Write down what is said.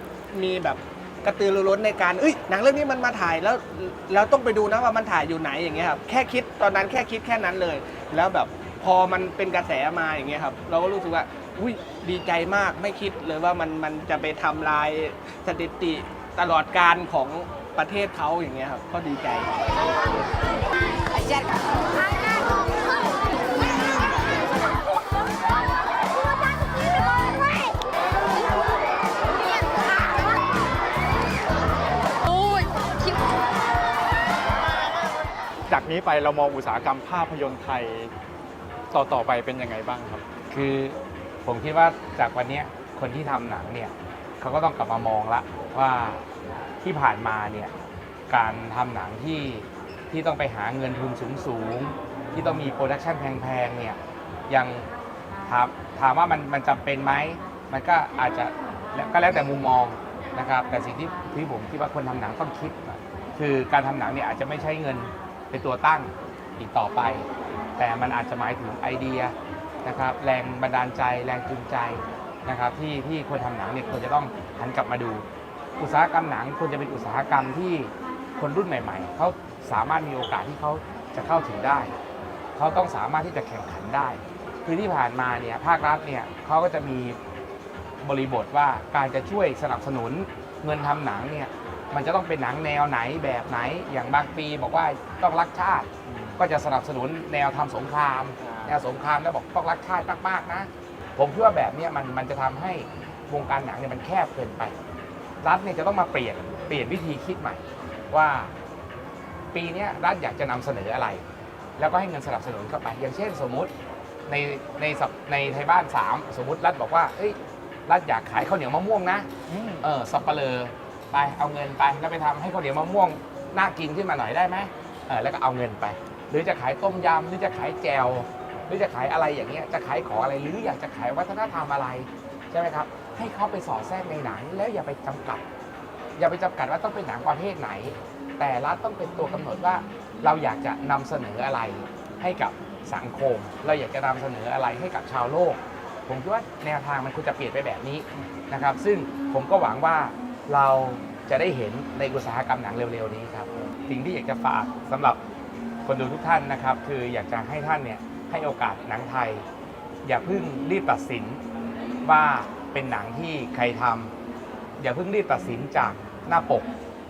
มีแบบกระตือรือร้นในการเอ้ยหนังเรื่องนี้มันมาถ่ายแล้วเราต้องไปดูนะว่ามันถ่ายอยู่ไหนอย่างเงี้ยครับแค่คิดตอนนั้นแค่คิดแค่นั้นเลย แล้วแบบพอมันเป็นกระแสมาอย่างเงี้ยครับ เราก็รู้สึกว่าอุ้ยดีใจมากไม่คิดเลยว่ามันมันจะไปทำลายสถิติตลอดการของประเทศเขาอย่างเงี้ยครับก็ดีใจ จากนี้ไปเรามองอุตสาหกรรมภาพยนตร์ไทยต่อต่อไปเป็นยังไงบ้างครับ คือผมคิดว่าจากวันนี้คนที่ทำหนังเนี่ยเขาก็ต้องกลับมามองละว่าที่ผ่านมาเนี่ยการทำหนังที่ที่ต้องไปหาเงินทุนสูงสูงที่ต้องมีโปรดักชันแพงๆเนี่ยยังถามถามว่ามันมันจำเป็นไหมมันก็อาจจะก็แล้วแต่มุมมองนะครับ แต่สิ่งที่ที่ผมคิดว่าคนทำหนังต้องคิด คือการทำหนังเนี่ยอาจจะไม่ใช้เงิน เป็นตัวตั้งอีกต่อไป แต่มันอาจจะหมายถึงไอเดียนะครับแรงบันดาลใจแรงจูงใจนะครับที่ที่คนทำหนังเนี่ยควรจะต้องหันกลับมาดู อุตสาหกรรมหนังควรจะเป็นอุตสาหกรรมที่คนรุ่นใหม่ ๆเขาสามารถมีโอกาสที่เขาจะเข้าถึงได้ เขาต้องสามารถที่จะแข่งขันได้ คือที่ผ่านมาเนี่ยภาครัฐเนี่ยเขาก็จะมีบริบทว่าการจะช่วยสนับสนุนเงินทำหนังเนี่ย มันจะต้องเป็นหนังแนวไหนแบบไหน อย่างบางปีบอกว่าต้องรักชาติ ก็จะสนับสนุนแนวทำสงคราม แนวสงครามแล้วบอกต้องรักชาติมากๆนะ ผมคิดว่าแบบเนี้ยมันมันจะทำให้วงการหนังเนี่ยมันแคบเกินไป รัฐเนี่ยจะต้องมาเปลี่ยนเปลี่ยนวิธีคิดใหม่ ว่าปีเนี้ยรัฐอยากจะนำเสนออะไร แล้วก็ให้เงินสนับสนุนเข้าไป อย่างเช่นสมมุติในในสัปในไทยบ้านสามสมมุติรัฐบอกว่าเอ้ยรัฐอยากขายข้าวเหนียวมะม่วงนะเออสับปะเลอ ไปเอาเงินไปแล้วไปทำให้ข้าวเหนียวมะม่วงน่ากินขึ้นมาหน่อยได้ไหมเออแล้วก็เอาเงินไป หรือจะขายต้มยำหรือจะขายแจวหรือจะขายอะไรอย่างเงี้ยจะขายของอะไรหรืออยากจะขายวัฒนธรรมอะไรใช่ไหมครับ ให้เขาไปสอดแทรกในหนังแล้วอย่าไปจำกัด อย่าไปจำกัดว่าต้องเป็นหนังประเภทไหน แต่รัฐต้องเป็นตัวกำหนดว่าเราอยากจะนำเสนออะไรให้กับสังคม เราอยากจะนำเสนออะไรให้กับชาวโลก ผมคิดว่าแนวทางมันควรจะเปลี่ยนไปแบบนี้นะครับ ซึ่งผมก็หวังว่า เราจะได้เห็นในอุตสาหกรรมหนังเร็วๆนี้ครับ สิ่งที่อยากจะฝากสำหรับคนดูทุกท่านนะครับ คืออยากจะให้ท่านเนี่ยให้โอกาสหนังไทย อย่าเพิ่งรีบตัดสินว่าเป็นหนังที่ใครทำอย่าเพิ่งรีบตัดสินจากหน้าปก